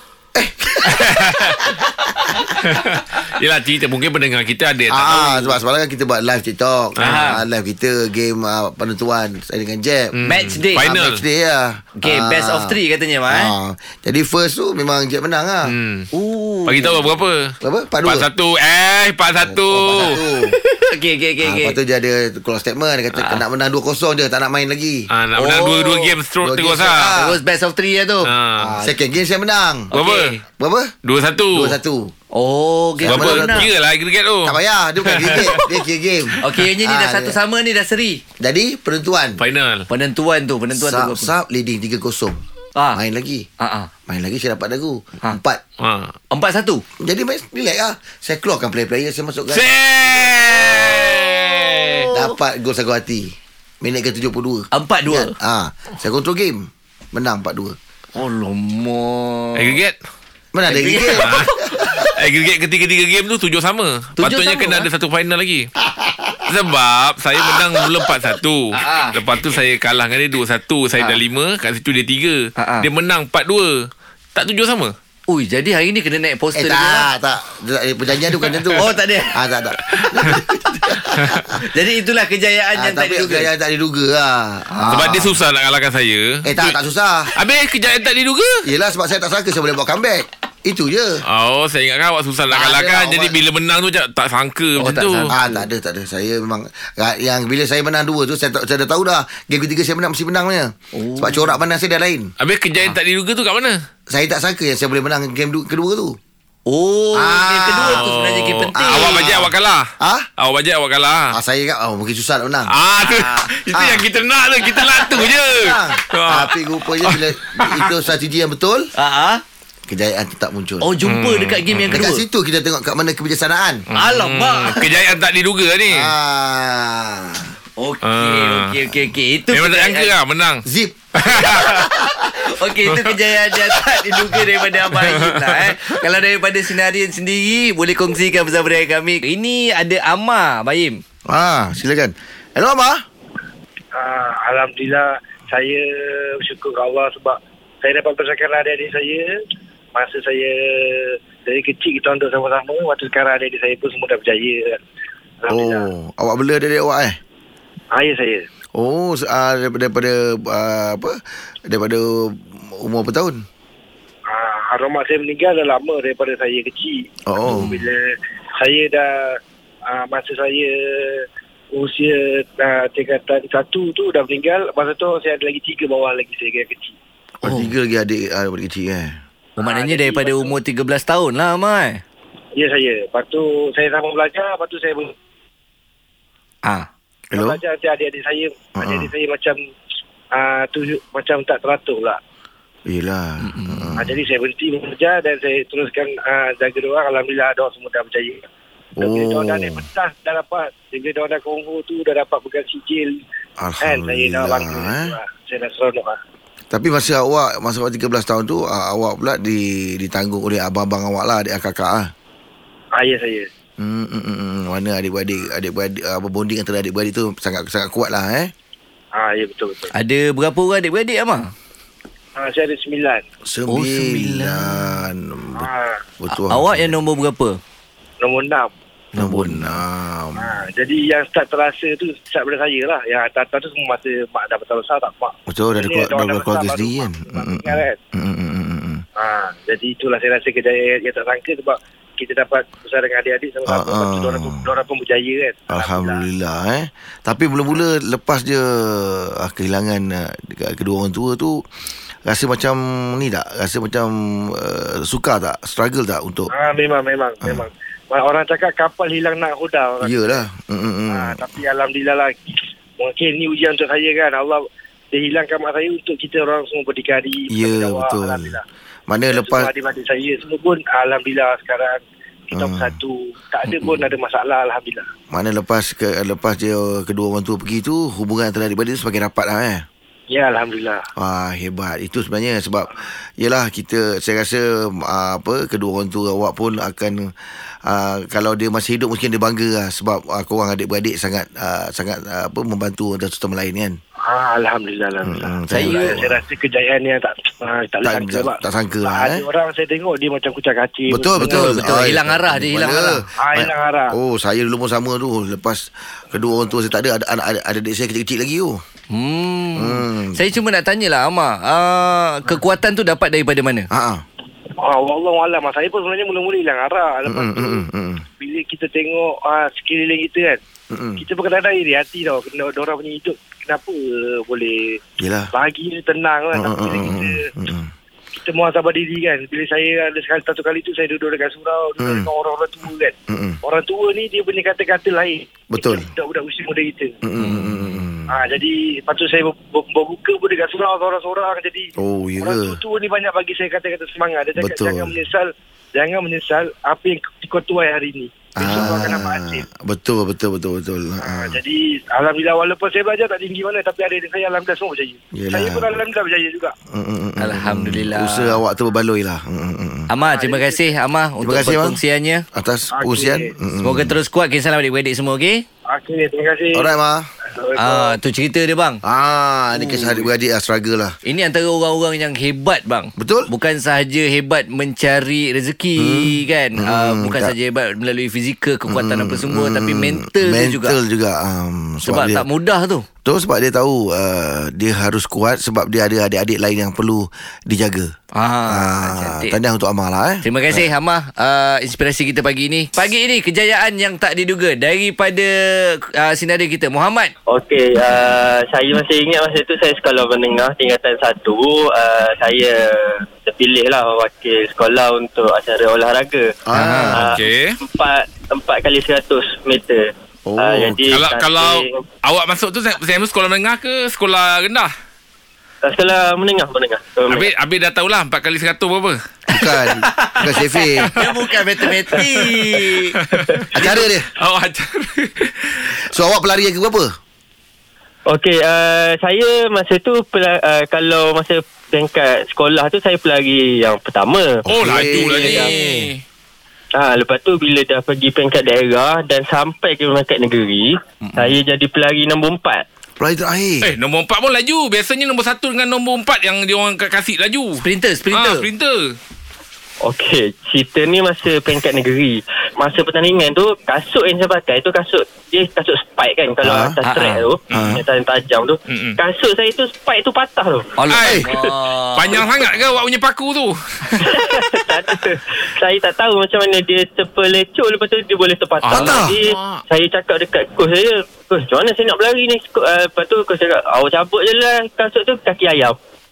Yelah cerita Mungkin pendengar kita ada yang ya, tak tahu Ah, sebab semalam kan kita buat live TikTok. Ah. Ah, live kita game ah, penentuan saya dengan Jeb. Hmm. Match day. Final. Ah, match day lah. Okay, Ah. best of three katanya bang. eh. Ah. Jadi first tu memang Jeb menang lah. hmm. Ooh. Bagi tahu berapa Berapa? Part Oh, 41 2. Eh 41 okay, okay, okay. Okay, okay. Ah, Lepas tu dia ada keluar statement Dia kata nak menang 2-0 je Tak nak main lagi Ah, nak menang Oh. dua-dua game Dua Stroke game terus straight, lah Terus best of three lah tu. Ah. Ah, Second game saya menang Berapa? Berapa? 21 2-1 Oh, okay. Berapa? Mana nak? Kira lah aggregate tu Tak payah Dia bukan game Dia kira game Okay, ni dah Ah, satu dia- sama ni dah seri. Jadi penentuan Final Penentuan tu, penentuan tu. berapa? Sub sub leading 3-0 Ah. Main lagi Ah, ah. Main lagi saya dapat lagu Ha. Empat ha. Empat satu. Jadi main relax lah Saya keluarkan player-player Saya kan. masukkan Set Dapat gol sagu hati Minit ke 72 Empat dua. ha. Saya control game Menang 4-2 Oh, Oh. lomor. Eh, Aggregate Mana ada gigit Ah. Aggregate ketiga-tiga game tu tujuh sama Tujuh Patutnya sama, kena ah? ada satu final lagi Sebab saya menang mula 4-1 Ah. Lepas tu saya kalah dengan dia 2-1 Saya dah 5 Kat situ dia 3 Ah, ah. Dia menang 4-2 Tak tujuh sama Ui, jadi hari ni kena naik Eh poster lagi lah. tak, tak, tak. Perjanjian tu bukan macam tu Oh, tak ada. ha, Tak tak Jadi itulah kejayaan ha, yang tak Tapi diduga. yang tak diduga lah ha. Ah. Sebab dia susah nak kalahkan saya Eh tak tak susah Habis kejayaan tak diduga Yelah sebab saya tak sangka Saya boleh buat comeback Itu je Oh saya ingatkan awak susah nak Tak ada kalahkan lah, Jadi awak- bila menang tu macam tak sangka Oh, macam tak tu sangka. Ah tak ada tak ada. Saya memang ah, yang bila saya menang dua tu saya, tak- saya dah tahu dah game ketiga saya menang mesti menang punya. Oh. Sebab corak pandang saya dah lain. Habis Ah. kejayaan tak diduga tu kat mana? Saya tak sangka yang saya boleh menang game du- kedua tu. Oh, ah. yang kedua tu sebenarnya game Oh. penting. Awak bajet awak kalah Ah? Awak bajet awak kalah Ah saya ingat oh mungkin susah nak menang. Ah, tu, itu Ah. yang kita nak tu Kita nak tu je Menang. Ah. Tapi rupanya bila itu strategi yang betul, Ah. ah. kejayaan tetap muncul. Oh, jumpa hmm. dekat game yang kedua. Dekat situ kita tengok kat mana kebijaksanaan. Hmm, Alamak. kejayaan tak diduga lah ni. Ah. Okey, Ah. okey, okey, okey. Itu Memang tak sangka kejayaan. lah menang. Zip. Okey, itu kejayaan yang tak diduga daripada Abang Ayub lah eh. Kalau daripada Sinarian sendiri, boleh kongsikan bersama dengan kami. Ini ada Amar, Bayim. Ah, silakan. Hello, Ma. Ah, Alhamdulillah saya bersyukur ke Allah sebab saya dapat bersama adik-adik saya masa saya dari kecil kita orang duduk sama-sama waktu sekarang adik-adik saya pun semua dah berjaya kan. Alhamdulillah oh. Oh, awak bela dari awak eh? ayah saya Oh, se- ah, daripada, daripada ah, apa? Daripada umur berapa tahun? ah, arwah mak saya meninggal dah lama daripada saya kecil Oh. bila saya dah ah, masa saya usia ah, tingkatan satu tu dah meninggal masa tu saya ada lagi tiga bawah lagi saya yang kecil Oh. Tiga lagi adik ah, daripada kecil eh. Oh, maknanya daripada umur 13 tahun lah, Amar. ya saya lepas tu saya sama belajar lepas tu saya ber- Ah. Hello? Kalau Ah, belajar nanti adik-adik saya, Ha-ha. adik-adik saya macam uh, tunjuk macam tak teratur pula. Yelah. Ah, Hmm. Mm-mm. jadi saya berhenti bekerja dan saya teruskan uh, jaga doa. Alhamdulillah doa semua dah berjaya. Dan Bila Oh. doa dah naik pentas dah dapat. Bila doa dah kongho tu dah dapat pegang sijil. Kan saya dah Alhamdulillah. bangga. Eh. Ah, Saya dah seronok lah. Tapi masa awak masa awak 13 tahun tu ah, awak pula di ditanggung oleh abang-abang awak lah, adik kakak ah. Ayah ya, saya. Hmm, hmm, hmm, hmm. mana adik-beradik adik-beradik ah, apa bonding antara adik-beradik tu sangat sangat kuat lah eh. Ah, ya betul-betul. Ada berapa orang adik-beradik, Amar? Ah, saya ada sembilan. Sembilan. sembilan. Bet- Ah, Betul. Awak yang nombor berapa? nombor enam. nombor enam. Ah, jadi yang start terasa tu start daripada saya lah. Yang atas-atas tu semua masa mak dah besar-besar tak mak. Betul dah ada Ini keluar- doa dah ada keluarga besar sendiri baru kan. mak- mak Hmm, hmm, tinggal kan. hmm, hmm, hmm, hmm, hmm. Ha, jadi itulah saya rasa kejayaan yang tak sangka sebab kita dapat besar dengan adik-adik sama-sama. Ah, ah. Uh, Diorang pun, diorang pun berjaya kan. Alhamdulillah eh. Tapi mula-mula lepas dia ah, kehilangan ah, dekat kedua orang tua tu rasa macam ni tak? Rasa macam uh, sukar tak? Struggle tak untuk? Ha, memang, memang, Ah. memang. Orang cakap kapal hilang nak huda. Orang. Iyalah. Hmm, hmm, hmm. Ha, tapi Alhamdulillah lah. Mungkin ni ujian untuk saya kan. Allah dia hilangkan mak saya untuk kita orang semua berdikari. Ya bertanggungjawab. betul. Alhamdulillah. Mana Dan lepas Semua adik-adik saya semua pun Alhamdulillah sekarang kita Ah. bersatu. Tak ada pun ada masalah Alhamdulillah. mana lepas ke, lepas dia kedua orang tua pergi tu hubungan antara adik-beradik tu semakin rapat lah eh. Ya, Alhamdulillah. Wah Ah, hebat Itu sebenarnya sebab Yelah kita Saya rasa uh, apa Kedua orang tua awak pun akan uh, Kalau dia masih hidup Mungkin dia bangga lah Sebab uh, korang adik-beradik sangat uh, Sangat uh, apa Membantu orang satu sama lain kan Ah, Alhamdulillah, Alhamdulillah. Hmm, saya, saya- saya rasa kejayaan yang tak ah, tak, Tak- sangka, tak- Pak. tak sangka lah, Ada eh. orang saya tengok dia macam kucak kacir. Betul betul betul. Ah, Hilang arah dia, hilang mana? arah. Ah, hilang arah. Oh saya dulu pun sama tu Lepas Kedua orang tua saya tak ada Ada, ada, ada adik saya kecil-kecil lagi tu Hmm. hmm. Saya cuma nak tanyalah Amar, uh, kekuatan tu dapat daripada mana? Haa Ah, wallahu alam. Saya pun sebenarnya mula-mula hilang arah. Lepas Mm, tu, mm, mm, mm. bila kita tengok ah, sekeliling kita kan, Mm-mm. kita pun kadang-kadang iri hati tau. Kena orang punya hidup kenapa boleh Yelah bahagia, tenang kan. Mm, Tapi mm, bila mm, kita mm, mm. kita muhasabah diri kan. Bila saya ada sekali satu kali tu saya duduk dekat surau duduk Mm. dengan orang-orang tua kan. Mm-mm. Orang tua ni dia punya kata-kata lain. Betul. Kita budak-budak usia muda kita. Mm, mm, mm, mm, mm. Ha, jadi lepas tu saya ber- ber- berbuka pun dekat surau seorang-seorang jadi Oh ya orang ke tua-tua ni banyak bagi saya kata-kata semangat dia cakap Betul. Betul. jangan menyesal jangan menyesal apa yang kau tuai hari ni besok kau akan dapat hasil Ah, Betul betul betul betul Ha, ah. jadi Alhamdulillah walaupun saya belajar tak tinggi mana Tapi adik saya Alhamdulillah semua berjaya Yelah. Saya pun Alhamdulillah berjaya juga Mm, mm, mm, mm. Alhamdulillah. Usaha awak tu berbaloi lah Mm, mm, mm, mm. Amar, terima kasih Amar untuk kasih, Amar. perkongsiannya. Atas Okey. urusian Mm, mm. Semoga terus kuat kisah adik-adik semua, okey? Okey terima kasih Alright ma Assalamualaikum. Ah, tu cerita dia bang. Ah, Ni kisah adik-beradik lah Struggle lah Ini antara orang-orang yang hebat bang. Betul. Bukan sahaja hebat mencari rezeki hmm. kan. Hmm. Uh, Hmm, bukan tak. sahaja hebat melalui fizikal kekuatan hmm. apa semua Mm, tapi mental, mental dia juga. Mental juga um, Sebab dia, tak mudah tu. Betul sebab dia tahu uh, Dia harus kuat Sebab dia ada adik-adik lain yang perlu Dijaga Ah, cantik. Tahniah untuk Amal lah eh Terima kasih Hamah uh, Inspirasi kita pagi ini Pagi ini kejayaan yang tak diduga Daripada uh, sinari kita Muhammad Okey, uh, saya masih ingat masa tu saya sekolah menengah tingkatan satu. Uh, saya terpilih lah wakil sekolah untuk acara olahraga. Ah, Ah, okey. Empat, empat kali seratus meter. Oh, Ah, Kalau starting- kalau awak masuk tu saya, saya sekolah menengah ke sekolah rendah? Ah, sekolah menengah, menengah. Sekolah Habis menengah. habis dah tahulah 4 kali 100 berapa. Bukan Bukan Syafiq Dia bukan matematik Acara dia Oh acara. So awak pelari yang keberapa? Okey, uh, saya masa tu pela- uh, kalau masa peringkat sekolah tu saya pelari yang pertama. Oh Okey. laju lah ni. Ha, lepas tu bila dah pergi peringkat daerah dan sampai ke peringkat negeri, mm saya jadi pelari nombor empat. Pelari terakhir Eh nombor 4 pun laju. Biasanya nombor 1 dengan nombor 4 yang dia orang kasih laju. Sprinter Sprinter Ah, sprinter. Okey, cerita ni masa peringkat negeri. Masa pertandingan tu, kasut yang saya pakai tu kasut, dia kasut spike kan kalau Ah, atas ah, track ah. tu, Ah. yang tajam, tajam tu. Mm-mm. Kasut saya tu, spike tu patah tu. Allah Ai. Allah. Panjang sangat ke awak punya paku tu? tak ada. Saya tak tahu macam mana dia terpelecuk lepas tu dia boleh terpatah. Patah? Jadi, saya cakap dekat coach saya, coach macam mana saya nak berlari ni? Ko- Uh, lepas tu coach cakap, awak cabut je lah kasut tu kaki ayam.